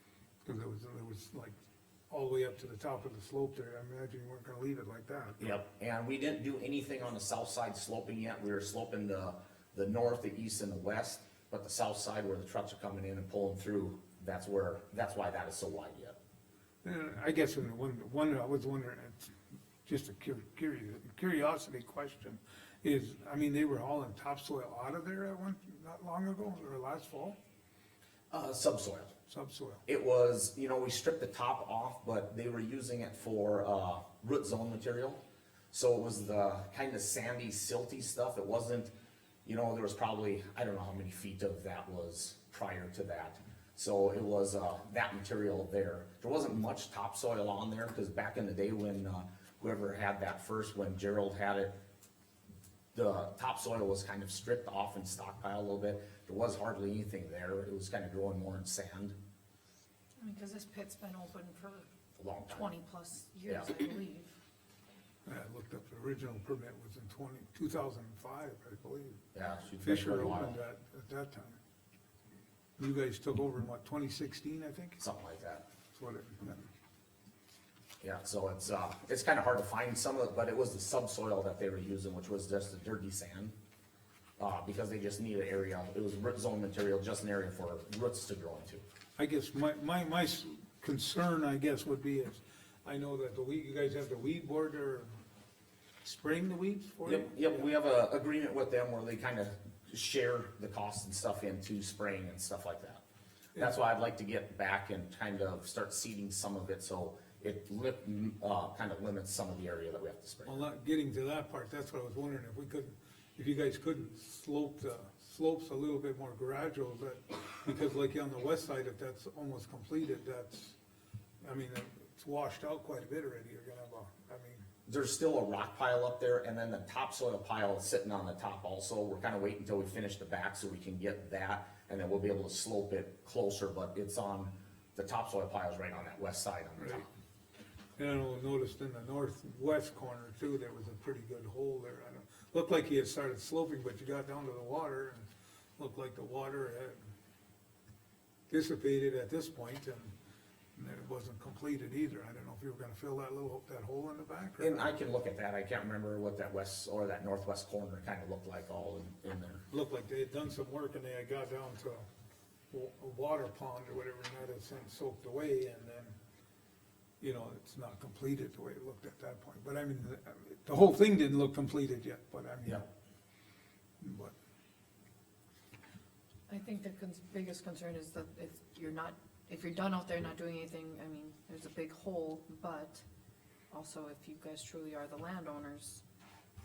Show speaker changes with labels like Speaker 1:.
Speaker 1: cause it was, it was like all the way up to the top of the slope there, I imagine you weren't gonna leave it like that.
Speaker 2: Yep, and we didn't do anything on the south side sloping yet, we were sloping the, the north, the east, and the west, but the south side where the trucks are coming in and pulling through, that's where, that's why that is so wide yet.
Speaker 1: And Uh, I guess in the one, one I was wondering, it's just a cur- curious, curiosity question, is, I mean, they were hauling topsoil out of there at one, not long ago, or last fall,
Speaker 2: Uh, subsoil,
Speaker 1: subsoil.
Speaker 2: it was, you know, we stripped the top off, but they were using it for, uh, root zone material. So it was the kind of sandy, silty stuff, it wasn't, you know, there was probably, I don't know how many feet of that was prior to that. So it was, uh, that material there, there wasn't much topsoil on there, cause back in the day when, uh, whoever had that first, when Gerald had it, the topsoil was kind of stripped off and stockpiled a little bit, there was hardly anything there, it was kind of growing more in sand.
Speaker 3: I mean, cause this pit's been open for
Speaker 2: a long time.
Speaker 3: twenty plus years,
Speaker 2: Yeah.
Speaker 3: I believe.
Speaker 1: I looked up, the original permit was in twenty, two thousand and five, I believe.
Speaker 2: Yeah, it's been
Speaker 1: Fisher
Speaker 2: quite a while.
Speaker 1: opened that, at that time. You guys took over in what, twenty sixteen, I think?
Speaker 2: Something like that.
Speaker 1: That's what it,
Speaker 2: Yeah, so it's, uh, it's kinda hard to find some of it, but it was the subsoil that they were using, which was just the dirty sand. Uh, because they just needed area, it was root zone material, just an area for roots to grow into.
Speaker 1: I guess my, my, my s- concern, I guess, would be is, I know that the weed, you guys have the weed board or spraying the weeds for you?
Speaker 2: Yep, yep, we have a agreement with them where they kinda share the costs and stuff into spraying and stuff like that. That's why I'd like to get back and kind of start seeding some of it, so it li- uh, kinda limits some of the area that we have to spray.
Speaker 1: Well, not getting to that part, that's what I was wondering, if we couldn't, if you guys couldn't slope the, slopes a little bit more gradual, that, because like on the west side, if that's almost completed, that's, I mean, it's washed out quite a bit already, you're gonna have a, I mean,
Speaker 2: there's still a rock pile up there, and then the topsoil pile is sitting on the top also. We're kinda waiting until we finish the back so we can get that, and then we'll be able to slope it closer, but it's on, the topsoil pile's right on that west side on the top.
Speaker 1: Right. and I know- noticed in the northwest corner too, there was a pretty good hole there, I don't, looked like he had started sloping, but you got down to the water, and looked like the water had dissipated at this point, and it wasn't completed either, I don't know if you were gonna fill that little, that hole in the back or.
Speaker 2: And I can look at that, I can't remember what that west, or that northwest corner kinda looked like all in, in there.
Speaker 1: looked like they had done some work and they had got down to wa- a water pond or whatever, and that had since soaked away, and then, you know, it's not completed the way it looked at that point, but I mean, the- the whole thing didn't look completed yet, but I mean.
Speaker 2: Yeah.
Speaker 1: But,
Speaker 3: I think the cons- biggest concern is that if you're not, if you're done out there not doing anything, I mean, there's a big hole, but also if you guys truly are the landowners,